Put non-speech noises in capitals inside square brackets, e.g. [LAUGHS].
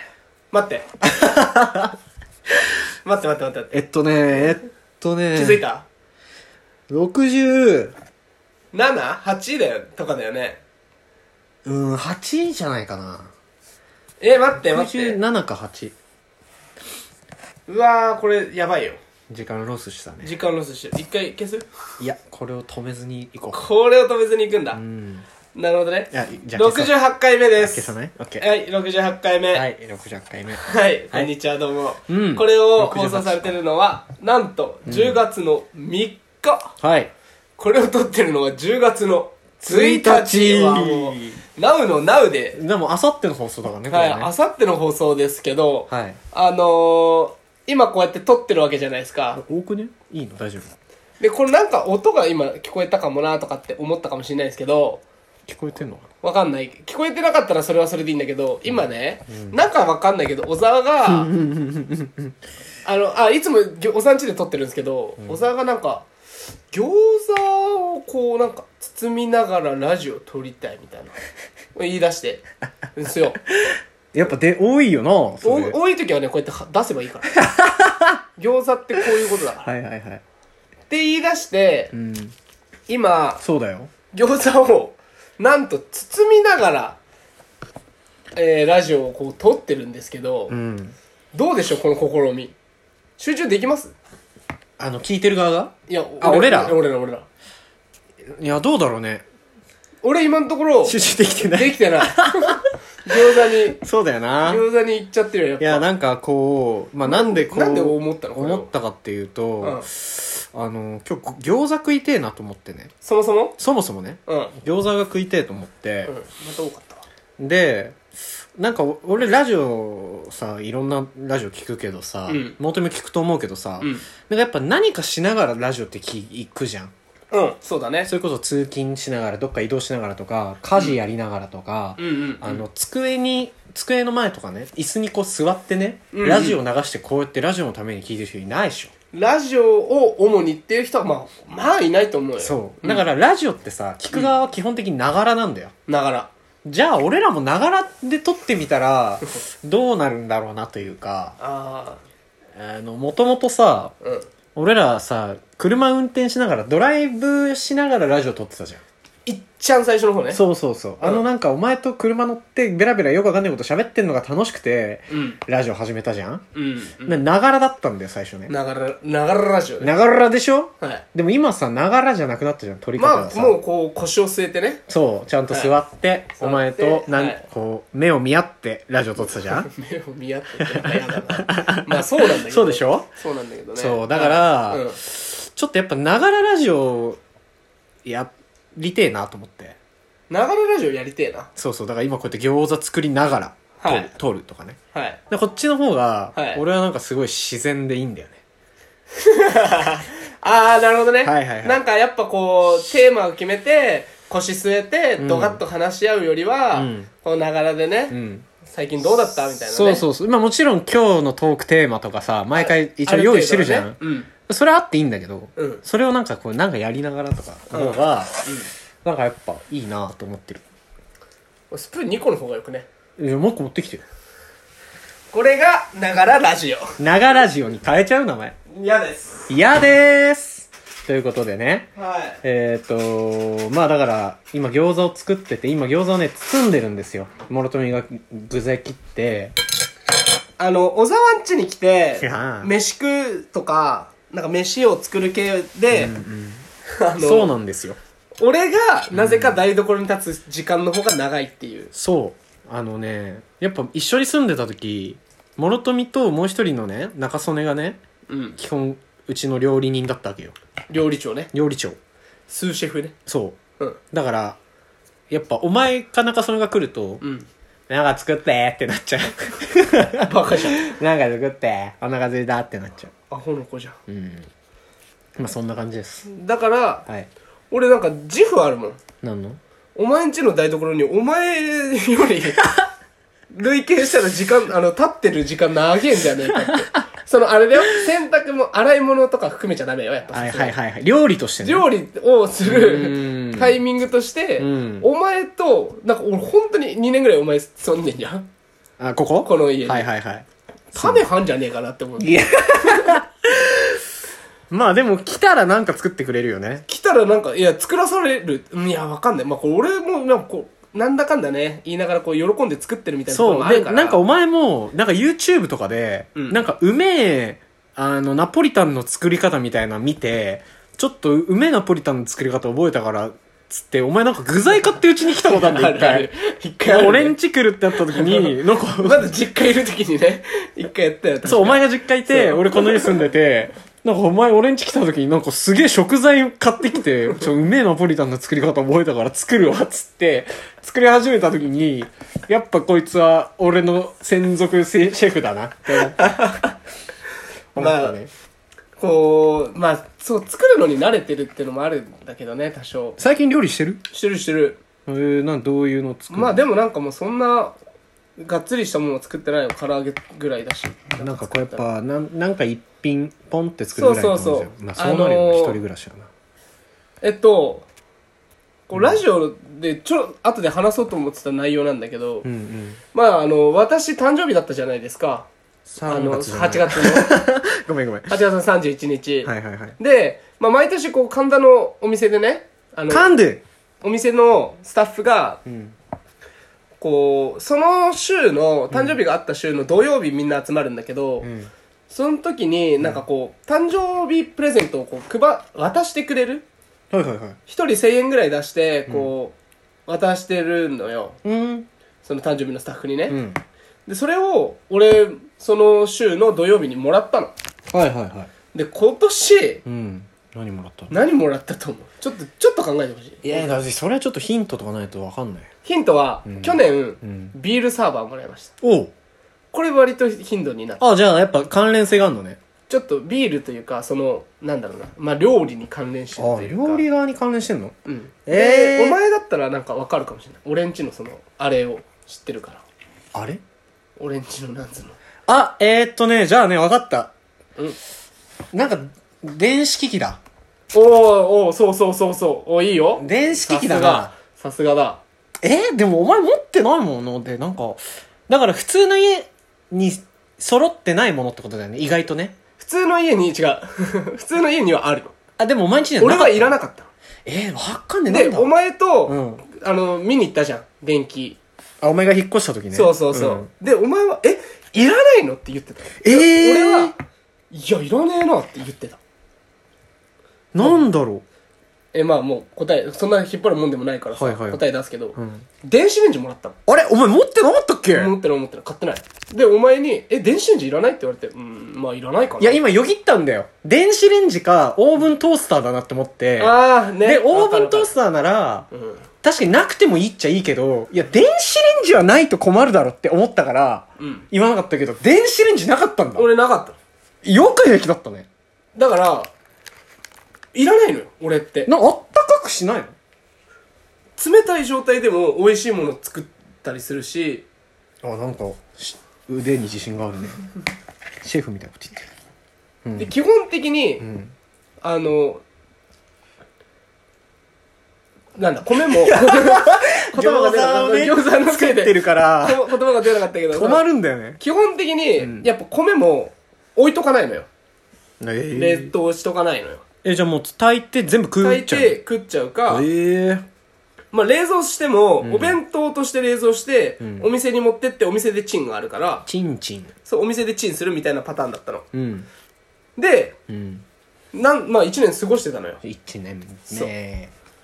待って。 [LAUGHS] 待って待って待って待って。えっとね、えっとね、気づいた ?60、 ?7?8 だよ、とかだよね。うん、8じゃないかな。えー、待って待って。 67か8。うわー、これやばいよ。時間ロスしたね。時間ロスしてる。一回消すいや、これを止めずに行ここれを止めずに行くんだ。う。うん。なるほどねい。や、じゃあ消そう68回目です。消さない ?OK。はい、68回目。はい、68回目。はい、こんにちは、どうも。うんこれを68放送されてるのは、なんと、10月の3日。はい。これを撮ってるのは10月の1 1日日はもう、NOW の NOW で、でも、あさっての放送だからね、こはい、れね。あさっての放送ですけど、はい。あのー、今こうやって撮ってるわけじゃないですか。多くねいいの大丈夫で、これなんか音が今聞こえたかもなとかって思ったかもしれないですけど、聞こえてんのかわかんない。聞こえてなかったらそれはそれでいいんだけど、今ね、なんかわかんないけど、小沢が、あの、あ、いつもぎょおさんちで撮ってるんですけど、小沢がなんか、餃子をこうなんか包みながらラジオ撮りたいみたいな、言い出して、ですよ。なやっぱで、多いよな、おそれ。多い時はね、こうやっては出せばいいから。餃子ってこういうことだから。はいはいはい。って言い出してう、ん。今、そうだよ。餃子をなんと包みながら、えーラジオをこう撮ってるんですけど、うん。どうでしょうこの試み集中できますあの、聞いてる側がいやあ俺ら俺ら俺らいや、どうだろうね。俺今のところ集中できてなでい。き [LAUGHS] てない餃子にそうだよな。餃子に行っちゃってるよいやっや、なんかこう、まあ、なんでこぱなんでう、思ったのこれを思ったかっていううんと、、あの、今日餃子食いてえなと思ってね。そもそもそもそもね、うん、うん、ま餃子が食いてえと思って、た多かったわで、なんかお俺ラジオさ、いろんなラジオ聞くけどさうん、もとも聞くと思うけどさ、うんなんかやっぱ何かしながらラジオって聞くじゃん。うんそうだねそれこそ通勤しながら、どっか移動しながらとか、家事やりながらとかう、んうんあの、机に、机の前とかね、椅子にこう座ってね、うんラジオ流してこうやってラジオのために聞いてる人いないでしょ。ラジオを主にっていう人はまあまあいないと思うよそう。だからラジオってさ、聞く側は基本的にながらなんだよ。ながらじゃあ俺らもながらで撮ってみ [LAUGHS] たら、どうなるんだろうなというか、ああの、もともとさ、あうん俺らさ、車運転しながら、ドライブしながらラジオ撮ってたじゃん。いっちゃん最初の方ねそうそうそう。あうのんなんかお前と車乗ってベラベラよくわかんないこと喋ってんのが楽しくて、うんラジオ始めたじゃんうんうんなながらだったんだよ、最初ね。ながらながらラジオねながらでしょはいでも今さ、ながらじゃなくなったじゃん、撮り方まがあさ。もうこう腰を据えてねそう、ちゃんと座って、お前座っと、てなん、はいこう、目を見合ってラジオ撮ってたじ [LAUGHS] ゃん目を見合っててやだ [LAUGHS] なまあそうなんだけどそうでしょそうなんだけどねそうだからうんちょっとやっぱ、ながらラジオ、やりてえなと思って。ながらラジオやりてえなそうそう、だから今こうやって餃子作りながら撮る、はい撮るとかね。はいでこっちの方が、はい俺はなんかすごい自然でいいんだよね。ああなるほどねはいはいはいなんかやっぱこうテーマを決めて腰据えてうんドカッと話し合うよりは、うんこうながらでね、うん。最近どうだったみたいなねそうそうそう。まあもちろん今日のトークテーマとかさ、毎回一応用意してるじゃん。ある程度はねそれはあっていいんだけど、うんそれをなんかこう、なんかやりながらとか、の方が、なんかやっぱいいなと思ってる。うんスプーン2個の方がよくねいや、もう一個持ってきてよ。これがながらラジオ長ラジオに変えちゃう名前。嫌です嫌でーすということでね。はいえっ、とまあだから、今餃子を作ってて、今餃子をね、包んでるんですよ。諸富が具材切って、あの小沢ん家に来ていやー飯食うとかなんか飯を作る系で、あのそうなんですよ。俺がなぜか台所に立つ時間の方が長いっていう、そう。あのね、やっぱ一緒に住んでた時、諸富ともう一人のね、中曽根がね、うん、基本、うちの料理人だったわけよ。料理長ね料理長。スーシェフねそう。うんだから、やっぱお前か中曽根が来ると、うんなんか作ってってなっちゃう。 [LAUGHS] バカじゃんなんか作って、お腹空いたってなっちゃアホの子じゃう。うん。まあそんな感じです。んだからはい。俺なんか自負あるもんなんのお前ん家の台所にお前よ [LAUGHS] り累計したら時間あの立ってる時間長えんじゃねえかってそのあれだよ、洗濯も洗い物とか含めちゃダメよ、やっぱ。はいはいはいはい。料理としてね。料理をすうるんタイミングとしてうん、お前と、なんか俺本当に2年ぐらいお前住んでんじゃん。あ、こここの家にはいはいはい。種はんじゃねえかなって思う。いや。まあでも来たらなんか作ってくれるよね。来たらなんか、いや、作らされる。うんいや、わかんない。まあ、これ俺も、なんかこう、なんだかんだね、言いながらこう、喜んで作ってるみたいなところそもう。あるで、から。なんかお前も、なんか YouTube とかで、うんなんかうめえ、あの、ナポリタンの作り方みたいなの見て、ちょっとうめえナポリタンの作り方覚えたから、つって、お前なんか具材買ってうちに来たことあるんだあよ、一 [LAUGHS] るある。。一回回あるね俺んち来るってなった時に、な [LAUGHS] んか、まだ実家いる時にね、一回やったよ。 [LAUGHS] そう、お前が実家いて、そう俺この家住んでて、なんかお前俺ん家来た時になんかすげえ食材買ってきて、ちょ、うめえナポリタンの作り方覚えたから作るわ、つって、作り始めた時に、やっぱこいつは俺の専属せシェフだな、って思った。まあ思ったねこう、まあ、そう、作るのに慣れてるってのもあるんだけどね、多少。最近料理してるしてるしてる。えー、なん、どういうの作るまあ、でもなんかもうそんな、がっつりしたものを作ってないよ。唐揚げぐらいだし。なんかこうやっ作たら。ぱ、なんなんか一品、ポンって作るぐらいの感じだよそうそうそうまあそうなるよな、あのー一人暮らしだな。えっと、こうラジオでちょ、後で話そうと思ってた内容なんだけど、うんうん。まあ、あの、私誕生日だったじゃないですか。あの、 3月じゃない8月。の、ごめんごめん。は8月の31日。い [LAUGHS] はいはい。で、まあ、毎年こう、神田のお店でね、あの、噛んでお店のスタッフが、うん。こう、その週の、誕生日があった週の土曜日みんな集まるんだけど、うん。その時になんかこう、誕生日プレゼントをこう、配、渡してくれるはいはいはい。一人1000円ぐらい出して、こう、渡してるのよ。うん。その誕生日のスタッフにね。うん。で、それを、俺、その週の土曜日にもらったの。はいはいはい。で、今年、うん。何もらった何もらったと思うちょっと、ちょっと考えてほしい。いや、だってそれはちょっとヒントとかないとわかんない。ヒントは、うん去年、ん。ビールサーバーもらいました。おうこれ割と頻度になってあ、じゃあやっぱ関連性があるのね。ちょっとビールというか、その、なんだろうな。まあ、料理に関連してるというか。料理側に関連してんのうん。えでーお前だったらなんかわかるかもしれない。俺んちのその、あれを知ってるから。あれ俺んちのなんつうの。あ、えー、っとね、じゃあね、わかった。うん。なんか、電子機器だ。おーおー、そうそうそうそう。おーいいよ。電子機器だがな。さすがだ。えー、でもお前持ってないもので、なんか、だから普通の家に揃ってないものってことだよね、意外とね。普通の家に、違う。 [LAUGHS] 普通の家にはあるの。あ、でもお前んちじゃな俺かったはいらなかったえー、わかんねえ、の。なんで、だお前と、うんあの、見に行ったじゃん。電気。あ、お前が引っ越した時ね。そうそうそう。んで、お前は、え、いらないのって言ってた。えー、俺は、いや、いらねえなって言ってた。なんだろえまあもう答えそんな引っ張るもんでもないからさ、はいはい答え出すけど、う、ん、電子レンジもらったのあれお前持ってなかったっけ、思ってない思ってない買ってないでお前に「え電子レンジいらない?」って言われて「うんまあいらないかないや、今よぎったんだよ。電子レンジか、オーブントースターだなって思って。ああねで、オーブントーススターなら、うん確かになくてもいいっちゃいいけど、いや、電子レンジはないと困るだろって思ったから、うん言わなかったけど、電子レンジなかったんだ。俺なかったのよく平気だったね。だからいらないのよ俺ってな、あったかくしない冷たい状態でも美味しいもの作ったりするしのあ、なんか、し腕に自信があるね。シェフみたいなこと言ってで基本的に、る。うん。あのなんだ [LAUGHS] 米も言葉が出なかった餃子 [LAUGHS] 餃子のせい作ってでる [LAUGHS] から、 [LAUGHS] 言葉が出なかったけど止まるんだよね。基本的うんに、やっぱ米も置いとかないのよ。え冷凍しとかないのよ。えじゃあもう炊いて全部食炊っいちゃうて食っちゃうか、ええまあ冷蔵しても、んお弁当として冷蔵して、うんお店に持ってってお店でチンがあるから、チンチンそう、お店でチンするみたいなパターンだったの。うんで、うんなん、まあ一年過ごしてたのよ。 1年そうね